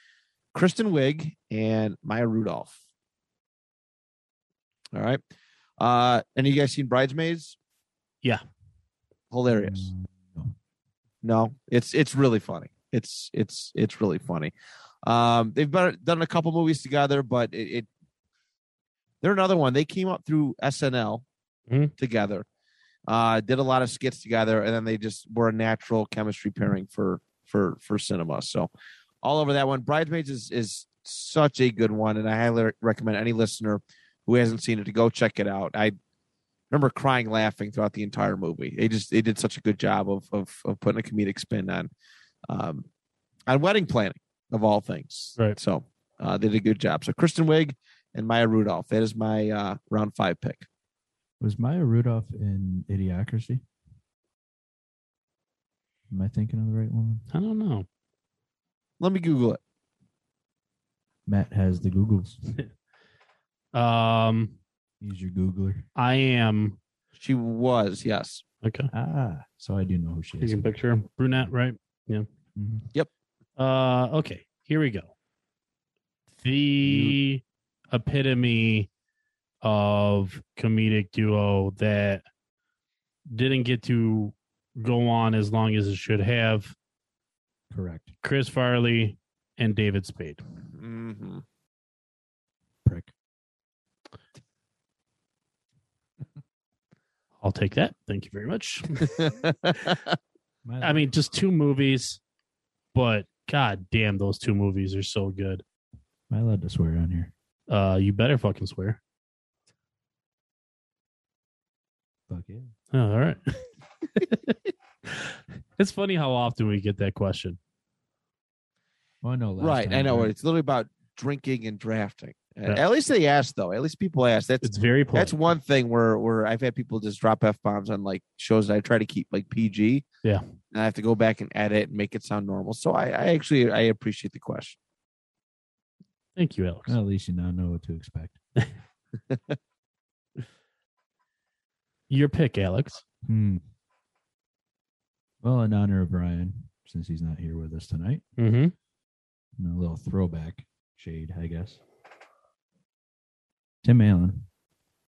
Kristen Wiig and Maya Rudolph. All right. Uh, any of you guys seen Bridesmaids? Yeah. Um, Hilarious. No. No, it's it's really funny. It's it's it's really funny. Um, they've been, done a couple movies together, but it, it they're another one. They came up through SNL Mhm. together, uh, did a lot of skits together, and then they just were a natural chemistry pairing for for for cinema. So all over that one, Bridesmaids is is such a good one, and I highly recommend any listener who hasn't seen it to go check it out. I remember crying laughing throughout the entire movie. They just they did such a good job of of, of putting a comedic spin on um on wedding planning of all things. Right. So uh, they did a good job. So Kristen Wiig and Maya Rudolph. That is my uh, round five pick. Was Maya Rudolph in Idiocracy? Am I thinking of the right one? I don't know. Let me Google it. Matt has the Googles. Um, He's your Googler. I am She was yes. okay. Ah, so I do know who she You is. can picture him. brunette, right? Mhm. Uh, okay. Here we go. The epitome of comedic duo that didn't get to go on as long as it should have. Correct. Chris Farley and David Spade. Mm-hmm. Prick. I'll take that. Thank you very much. I I mean, just two movies, but God damn, those two movies are so good. Am I allowed to swear on here? Uh, you better fucking swear. Fuck yeah. Oh, all right. it's funny how often we get that question. Well, Oh, I know. Last right. time, I know. right? It's literally about drinking and drafting. And Yeah. At least they ask, though. At least people ask. That's It's very polite. that's one thing where where I've had people just drop f bombs on like shows that I try to keep like PG. Yeah. and I have to go back and edit and make it sound normal. So I, I actually I appreciate the question. Thank you, Alex. Well, at least you now know what to expect. Your pick, Alex. Hmm. Well, in honor of Brian, since he's not here with us tonight, Mm-hmm. and a little throwback shade, I guess. Tim Allen.